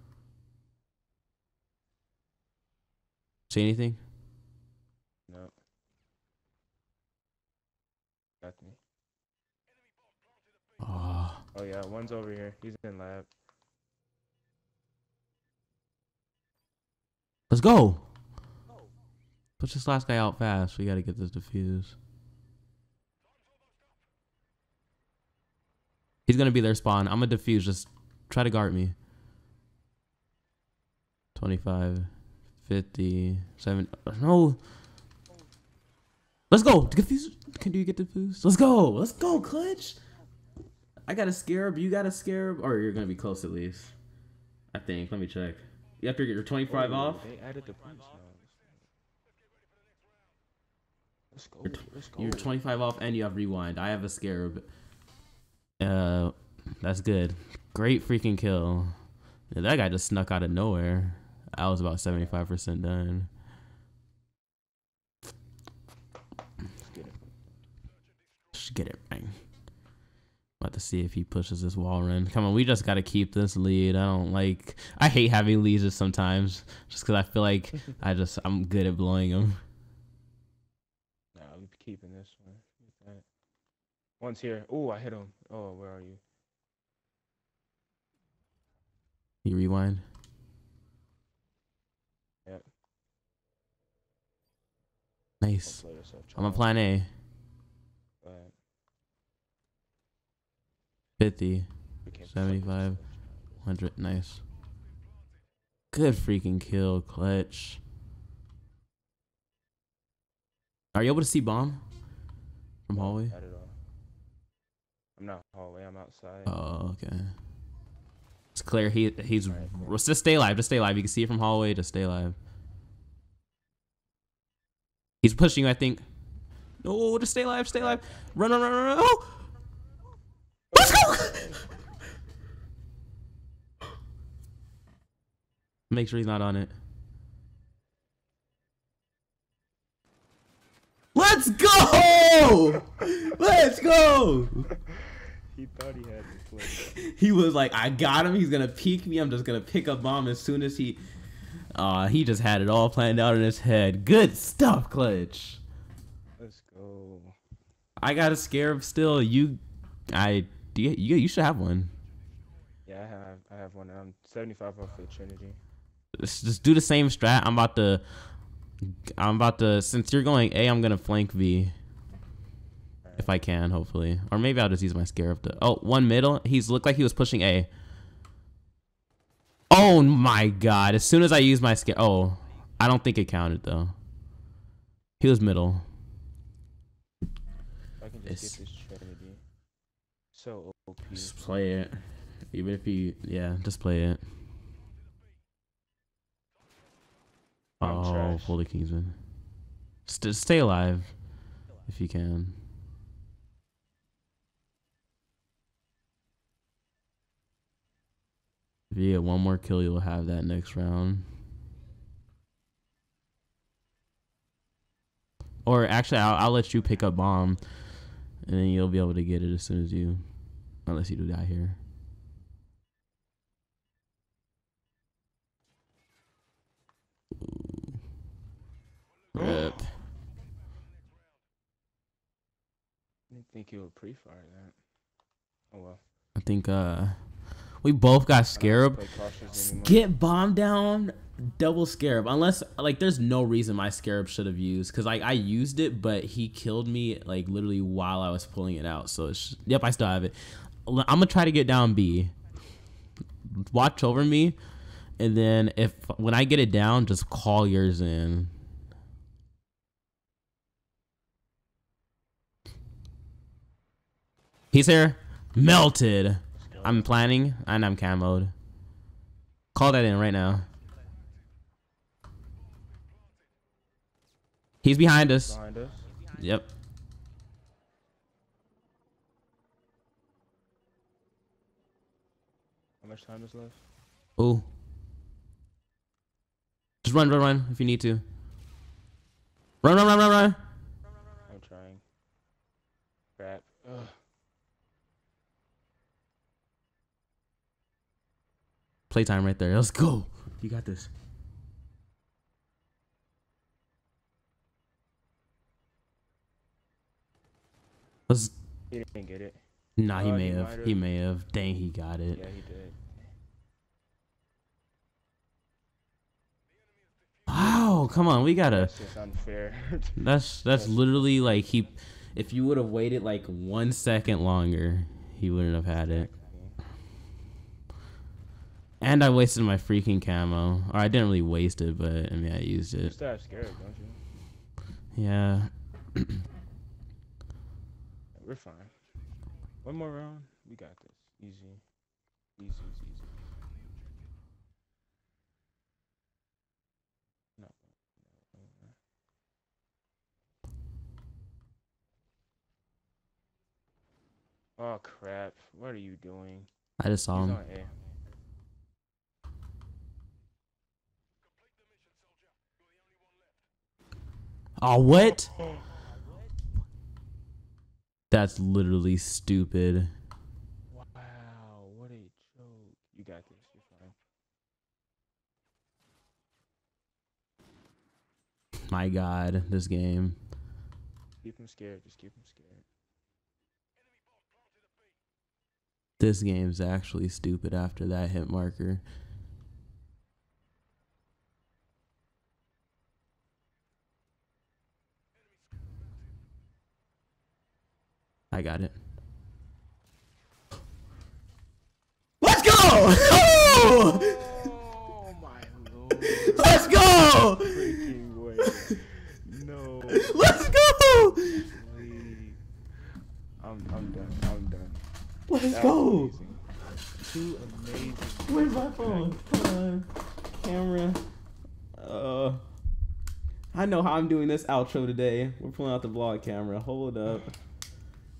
See anything? No. Got me. Oh, Oh yeah, one's over here. He's in lab. Let's go. Push this last guy out fast. We got to get this defused. He's to be their spawn. I'm to defuse. Just try to guard me. 25, 50, 7. No. Let's go. Defuse. Can you get defused? Let's go. Let's go, Clutch. I got a scarab. You got a scarab. Or you're to be close at least. I think. Let me check. You have to get your 25 Oh, off. They added the boost now. Let's go. You're Let's go. You're 25 off and you have rewind. I have a scarab. Uh, that's good. Great freaking kill. Yeah, that guy just snuck out of nowhere. I was about 75% done. Let's get it. Get it, bang. About to see if he pushes this wall run. Come on, we just got to keep this lead. I don't like. I hate having leads sometimes, just because I feel like I just I'm good at blowing them. Nah, I'm keeping this one. One's here. Oh, I hit him. Oh, where are you? You rewind. Yep. Nice. Don't play yourself, I'm on child. plan A. But 50. we can't 75. 100. Nice. Good freaking kill, clutch. Are you able to see bomb from hallway? Not at all. I'm not hallway. I'm outside. Oh, okay. It's clear. He he's cool. just stay alive. Just stay alive. You can see it from hallway. Just stay alive. He's pushing you. I think. No, just stay alive. Stay alive. Run, run, run, run. run. Oh! Let's go. Make sure he's not on it. Let's go! Let's go! he thought he had the play. he was like, I got him. He's gonna peek me. I'm just gonna pick up bomb as soon as he. Uh, he just had it all planned out in his head. Good stuff, Clutch. Let's go. I got a scarab still. You, I, you, you, you should have one. Yeah, I have. I have one. I'm 75 off for the Trinity. Just, just do the same strat. I'm about to. I'm about to. Since you're going A, I'm gonna flank B. If I can, hopefully, or maybe I'll just use my scarab to. Oh, one middle. He's looked like he was pushing A. Oh my god! As soon as I use my scarab, oh, I don't think it counted though. He was middle. I can just It's- get this So OP. Just play it. Even if you, yeah, just play it. I'm oh, trash. holy Kingsman. St- stay alive. if you can. If you get one more kill, you'll have that next round. Or actually, I'll, I'll let you pick up bomb, and then you'll be able to get it as soon as you, unless you do die here. Rip. I didn't think he would pre-fire that. Oh well. I think uh, we both got scarab. play cautious anymore. Get bomb down, double scarab. Unless like, there's no reason my scarab should have used because like I used it, but he killed me like literally while I was pulling it out. So it's yep, I still have it. I'm gonna try to get down B. Watch over me, and then if when I get it down, just call yours in. He's here, melted. I'm planning and I'm camoed. Call that in right now. He's behind us. Behind us. Yep. How much time is left? Ooh. Just run, run, run if you need to. Run, run, run, run, run. I'm trying. Crap. Ugh. Playtime right there. Let's go. You got this. Let's. He didn't get it. Nah, he Oh, may he have. He may have. Dang, he got it. Yeah, he did. Wow, come on, we gotta. That's just unfair. That's that's That's- literally like he. If you would have waited like one second longer, he wouldn't have had it. And I wasted my freaking camo. Or I didn't really waste it, but I mean I used You it. still have scared, don't you? Yeah. We're fine. One more round. We got this. Easy. Easy, easy, easy. No. Oh crap! What are you doing? I just saw He's him. Oh what? That's literally stupid. Wow! What a joke! You got this. You're fine. My god, this game. Keep him scared. Just keep him scared. This game's actually stupid after that hit marker. I got it. Let's go! Oh! Oh my lord! Let's go! No. Let's go! I'm I'm done. I'm done. Let's That go! amazing. Two amazing. Where's my phone? Come on. Camera. Uh I know how I'm doing this outro today. We're pulling out the vlog camera. Hold up.